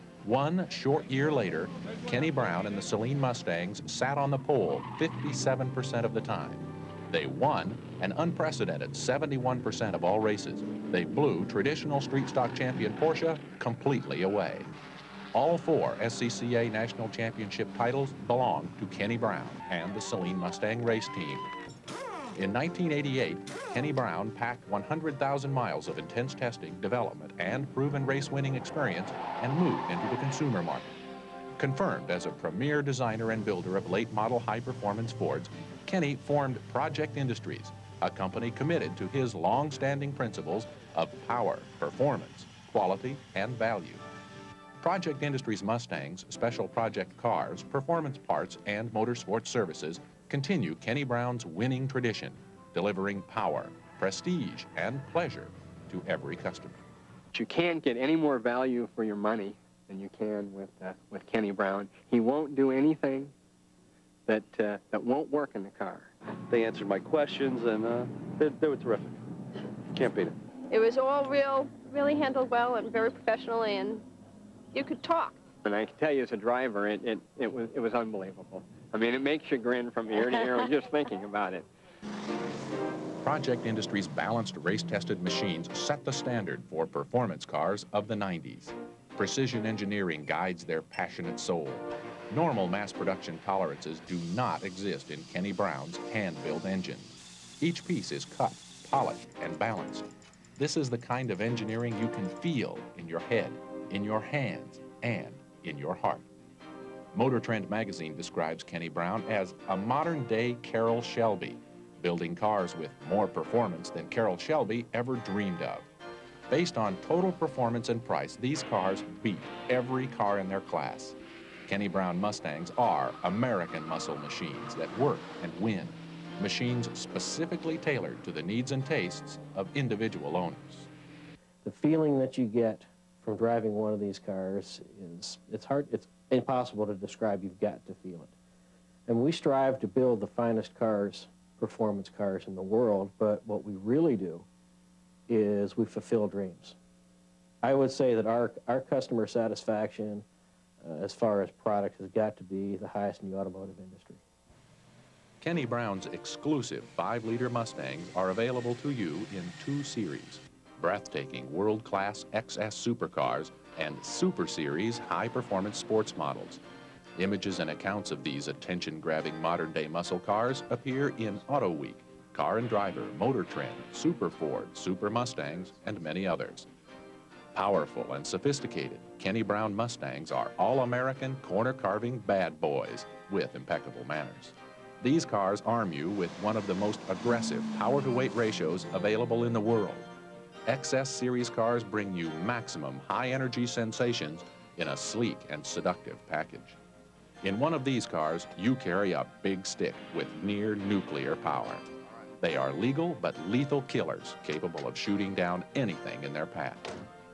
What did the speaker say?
One short year later, Kenny Brown and the Saleen Mustangs sat on the pole 57% of the time. They won an unprecedented 71% of all races. They blew traditional street stock champion Porsche completely away. All four SCCA National Championship titles belong to Kenny Brown and the Saleen Mustang race team. In 1988, Kenny Brown packed 100,000 miles of intense testing, development, and proven race-winning experience and moved into the consumer market. Confirmed as a premier designer and builder of late-model high-performance Fords, Kenny formed Project Industries, a company committed to his long-standing principles of power, performance, quality, and value. Project Industries Mustangs, special project cars, performance parts, and motorsports services continue Kenny Brown's winning tradition, delivering power, prestige, and pleasure to every customer. You can't get any more value for your money than you can with, uh, with Kenny Brown. He won't do anything that, uh, that won't work in the car. They answered my questions, and uh, they, they were terrific. Can't beat it. It was all real, really handled well and very professionally, and you could talk. And I can tell you as a driver, it, it, it, was, it was unbelievable. I mean, it makes you grin from ear to ear just thinking about it. Project Industries' balanced race-tested machines set the standard for performance cars of the 90s. Precision engineering guides their passionate soul. Normal mass production tolerances do not exist in Kenny Brown's hand-built engine. Each piece is cut, polished, and balanced. This is the kind of engineering you can feel in your head in your hands, and in your heart. Motor Trend magazine describes Kenny Brown as a modern-day Carroll Shelby, building cars with more performance than Carroll Shelby ever dreamed of. Based on total performance and price, these cars beat every car in their class. Kenny Brown Mustangs are American muscle machines that work and win, machines specifically tailored to the needs and tastes of individual owners. The feeling that you get from driving one of these cars is, it's hard, it's impossible to describe. You've got to feel it. And we strive to build the finest cars, performance cars in the world, but what we really do is we fulfill dreams. I would say that our, our customer satisfaction uh, as far as product has got to be the highest in the automotive industry. Kenny Brown's exclusive 5-liter Mustangs are available to you in two series breathtaking world-class XS supercars, and Super Series high-performance sports models. Images and accounts of these attention-grabbing modern-day muscle cars appear in Auto Week, Car and Driver, Motor Trend, Super Ford, Super Mustangs, and many others. Powerful and sophisticated, Kenny Brown Mustangs are all-American, corner-carving bad boys with impeccable manners. These cars arm you with one of the most aggressive power-to-weight ratios available in the world. XS Series cars bring you maximum high-energy sensations in a sleek and seductive package. In one of these cars, you carry a big stick with near-nuclear power. They are legal but lethal killers capable of shooting down anything in their path.